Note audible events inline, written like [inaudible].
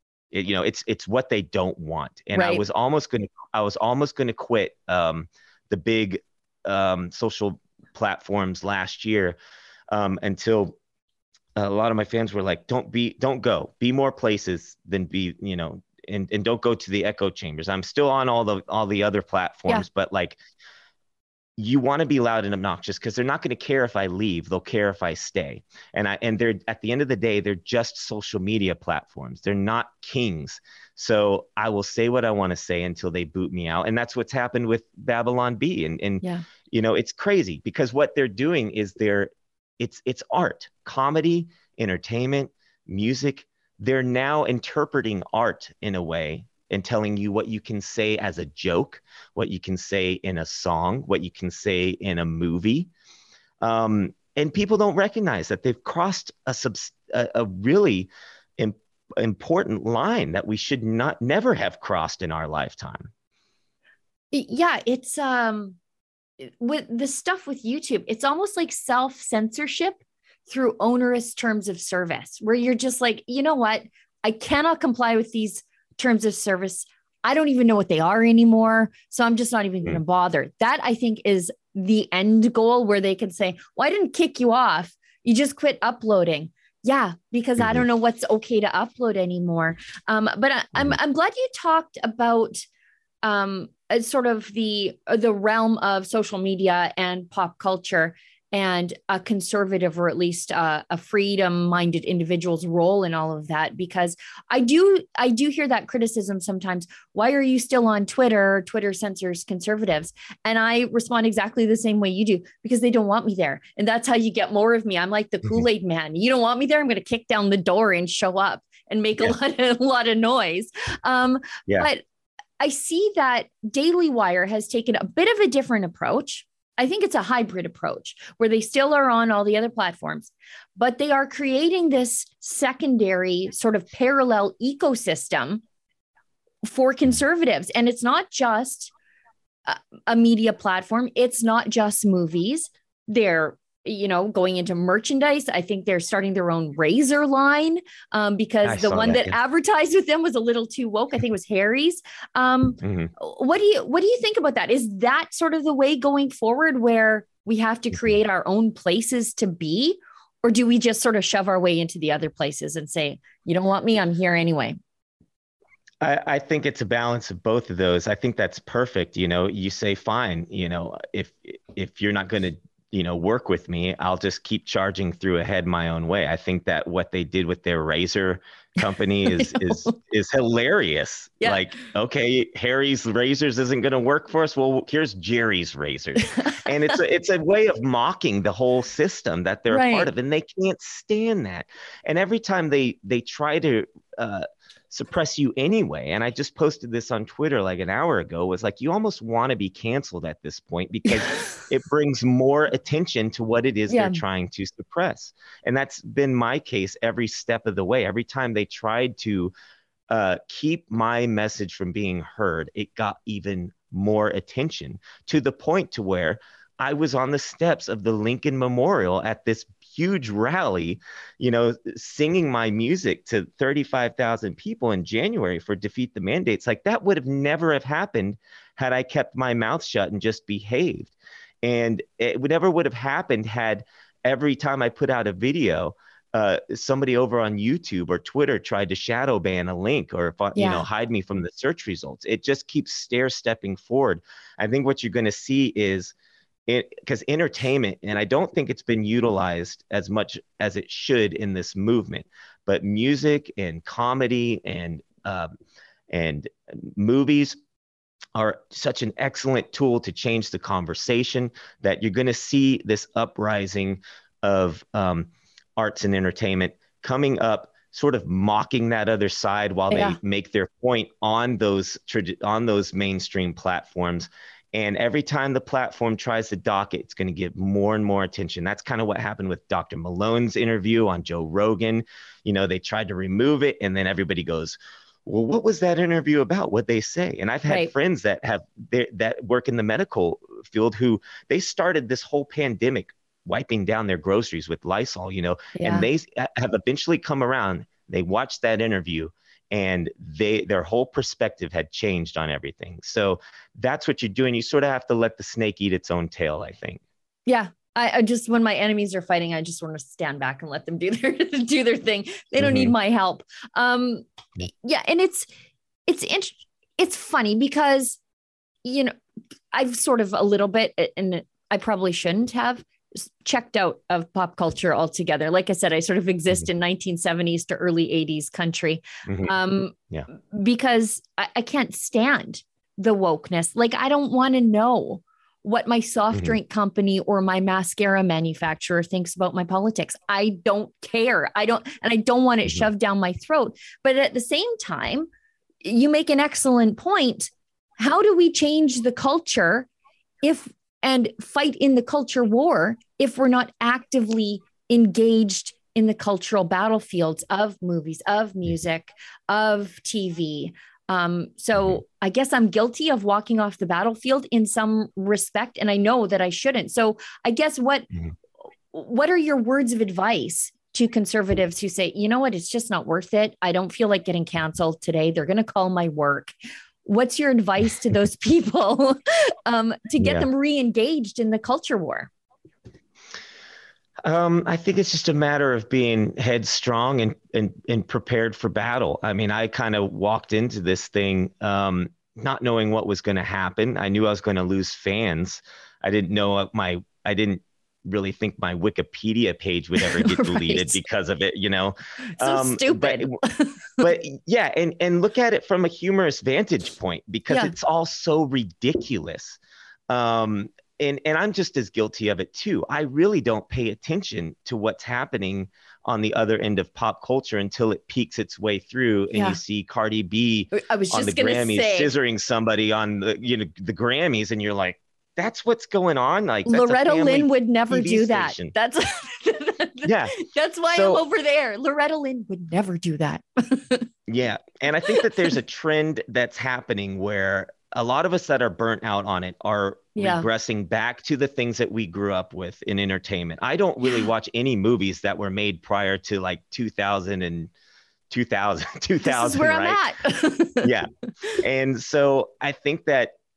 it, you know, it's it's what they don't want. And right. I was almost gonna I was almost gonna quit um, the big um, social platforms last year um, until a lot of my fans were like, "Don't be, don't go. Be more places than be, you know, and and don't go to the echo chambers." I'm still on all the all the other platforms, yeah. but like, you want to be loud and obnoxious because they're not going to care if I leave. They'll care if I stay. And I and they're at the end of the day, they're just social media platforms. They're not kings. So I will say what I want to say until they boot me out. And that's what's happened with Babylon Bee. And and yeah. you know, it's crazy because what they're doing is they're it's it's art, comedy, entertainment, music. They're now interpreting art in a way and telling you what you can say as a joke, what you can say in a song, what you can say in a movie. Um, and people don't recognize that they've crossed a, subs- a, a really Im- important line that we should not never have crossed in our lifetime. Yeah, it's um with the stuff with YouTube, it's almost like self censorship through onerous terms of service, where you're just like, you know what? I cannot comply with these terms of service. I don't even know what they are anymore. So I'm just not even going to hmm. bother. That I think is the end goal where they can say, well, I didn't kick you off. You just quit uploading. Yeah, because mm-hmm. I don't mm-hmm. know what's okay to upload anymore. Um, but I, am I'm, mm-hmm. I'm glad you talked about um, sort of the the realm of social media and pop culture and a conservative or at least uh, a freedom minded individual's role in all of that because i do i do hear that criticism sometimes why are you still on twitter twitter censors conservatives and i respond exactly the same way you do because they don't want me there and that's how you get more of me i'm like the mm-hmm. kool-aid man you don't want me there i'm going to kick down the door and show up and make yeah. a lot of a [laughs] lot of noise um yeah. but I see that Daily Wire has taken a bit of a different approach. I think it's a hybrid approach where they still are on all the other platforms, but they are creating this secondary sort of parallel ecosystem for conservatives. And it's not just a, media platform, it's not just movies. They're you know, going into merchandise. I think they're starting their own razor line um, because I the one that, that advertised with them was a little too woke. I think it was Harry's. Um, mm-hmm. What do you what do you think about that? Is that sort of the way going forward, where we have to mm-hmm. create our own places to be, or do we just sort of shove our way into the other places and say, "You don't want me? I'm here anyway." I, I, think it's a balance of both of those. I think that's perfect. You know, you say, fine, you know, if if you're not going to you know work with me i'll just keep charging through ahead my own way. I think that what they did with their razor company [laughs] is is is hilarious. Yeah. like okay harry's razors isn't going to work for us. Well here's jerry's razors. [laughs] And it's a, it's a way of mocking the whole system that they're right. a part of and they can't stand that. And every time they they try to uh, suppress you anyway. And I just posted this on Twitter like an hour ago was like, you almost want to be canceled at this point because [laughs] it brings more attention to what it is yeah. they're trying to suppress. And that's been my case every step of the way. Every time they tried to uh, keep my message from being heard, it got even more attention to the point to where I was on the steps of the Lincoln Memorial at this huge rally, you know, singing my music to 35,000 people in January for Defeat the Mandates. Like that would have never have happened had I kept my mouth shut and just behaved. And it never would have happened had every time I put out a video, uh, somebody over on YouTube or Twitter tried to shadow ban a link or yeah. you know hide me from the search results. It just keeps stair stepping forward. I think what you're going to see is because entertainment, and I don't think it's been utilized as much as it should in this movement, but music and comedy and um, and movies are such an excellent tool to change the conversation that you're going to see this uprising of um, arts and entertainment coming up sort of mocking that other side while yeah. they make their point on those on those mainstream platforms and every time the platform tries to dock it, it's going to get more and more attention. That's kind of what happened with Dr. Malone's interview on Joe Rogan. You know, they tried to remove it, and then everybody goes, well, what was that interview about? What they say? And I've had right. friends that have that work in the medical field who they started this whole pandemic wiping down their groceries with Lysol, you know, yeah. and they have eventually come around. They watched that interview and they their whole perspective had changed on everything so that's what you're doing you sort of have to let the snake eat its own tail i think yeah I, I, just when my enemies are fighting, I just want to stand back and let them do their [laughs] do their thing. They don't mm-hmm. need my help. Um, yeah, and it's it's int- it's funny because you know I've sort of a little bit, and I probably shouldn't have checked out of pop culture altogether. Like I said, I sort of exist mm-hmm. in 1970s to early 80s country, mm-hmm. um, yeah, because I, I can't stand the wokeness. Like I don't want to know what my soft mm-hmm. drink company or my mascara manufacturer thinks about my politics. I don't care. I don't, and I don't want it mm-hmm. shoved down my throat. But at the same time, you make an excellent point. How do we change the culture if and fight in the culture war if we're not actively engaged in the cultural battlefields of movies, of music, of TV, um, so mm-hmm. I guess I'm guilty of walking off the battlefield in some respect, and I know that I shouldn't. So I guess what mm-hmm. what are your words of advice to conservatives who say, you know what, it's just not worth it. I don't feel like getting canceled today. They're going to call my work. What's your advice to those [laughs] people [laughs] um, to get yeah. them re-engaged in the culture war? Um, I think it's just a matter of being headstrong and and and prepared for battle. I mean, I kind of walked into this thing um, not knowing what was going to happen. I knew I was going to lose fans. I didn't know my I didn't really think my Wikipedia page would ever get [laughs] deleted right. because of it, you know. So um, stupid. But, [laughs] but, yeah, and and look at it from a humorous vantage point because yeah. it's all so ridiculous. Um, and and I'm just as guilty of it too. I really don't pay attention to what's happening on the other end of pop culture until it peeks its way through and yeah. you see Cardi B I was on the Grammys say. scissoring somebody on the you know the Grammys and you're like that's what's going on like Loretta Lynn would never TV do that. Station. That's [laughs] yeah. That's why so, I'm over there. Loretta Lynn would never do that. [laughs] yeah. And I think that there's a trend that's happening where a lot of us that are burnt out on it are yeah. regressing back to the things that we grew up with in entertainment. I don't really watch any movies that were made prior to like 2000 and 2000, [laughs] 2000 where right? I'm at. yeah. And so I think that